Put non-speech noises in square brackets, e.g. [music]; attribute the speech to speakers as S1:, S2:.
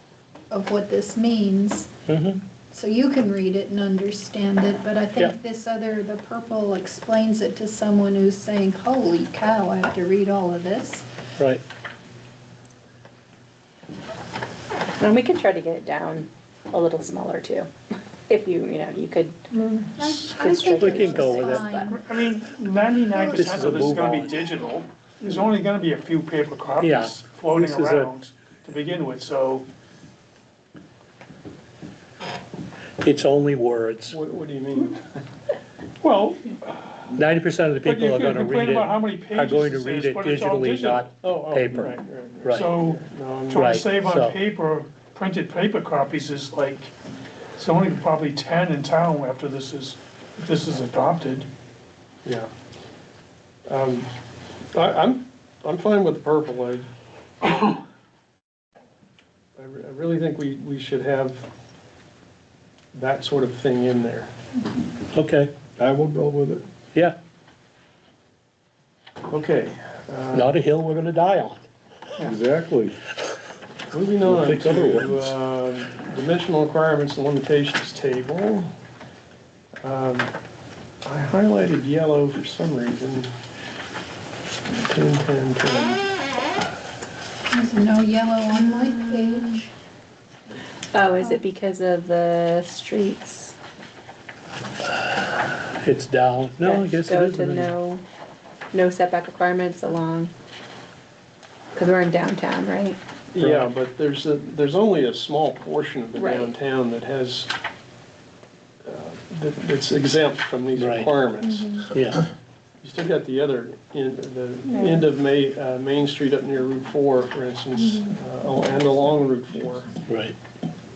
S1: of what this means,
S2: Mhm.
S1: so you can read it and understand it, but I
S2: Yeah.
S1: think this other, the purple explains it to someone who's saying, holy cow, I have to read all of this.
S2: Right,
S3: And we could try to get it down a little smaller too. [laughs] If you, you know, you could,
S1: I
S3: think
S2: we can go with it.
S4: I mean, ninety-nine
S2: This is
S4: percent
S2: a
S4: of this is gonna
S2: move on.
S4: be digital. There's only gonna be a few paper
S2: Yeah.
S4: copies floating
S2: This is a-
S4: around to begin with, so.
S2: it's only words.
S5: What, what do you mean?
S4: Well,
S2: Ninety percent of the
S4: but you
S2: people are
S4: could
S2: gonna read
S4: complain
S2: it,
S4: about how
S2: are
S4: many pages
S2: going to
S4: this
S2: read
S4: is,
S2: it
S4: but it's all
S2: digitally,
S4: digital.
S2: not
S5: Oh, oh,
S2: Paper.
S5: right, right, right.
S2: Right.
S4: So
S5: No, I'm-
S4: trying
S2: Right,
S4: to save
S2: so-
S4: on paper, printed paper copies is like, it's only probably ten in town after this is, if this is adopted.
S5: yeah. Um, I, I'm, I'm fine with the purple, [coughs] I, I re- I really think we, we should have that sort of thing in there.
S2: okay,
S6: I will go with it.
S2: yeah,
S5: Okay, uh,
S2: not a hill we're gonna die on.
S6: Exactly.
S5: moving on
S6: Fix other
S5: to,
S6: ones.
S5: uh, dimensional requirements and limitations table. Um, I highlighted yellow for some reason. Ten, ten, ten.
S1: There's no yellow on my page.
S3: oh, is it because of the streets?
S2: It's down, no, I
S3: that
S2: guess it
S3: Go
S2: is.
S3: to
S2: really-
S3: no, no setback requirements along, because we're in downtown, right?
S5: Yeah, but there's a, there's only a small portion of the
S3: Right.
S5: downtown that has, uh, that- that's exempt from these
S2: Right.
S5: requirements.
S2: Yeah,
S5: You still got the other, end- the end of Ma, uh, Main Street up near Route 4, for instance, uh, oh, and along Route 4.
S2: right,
S3: I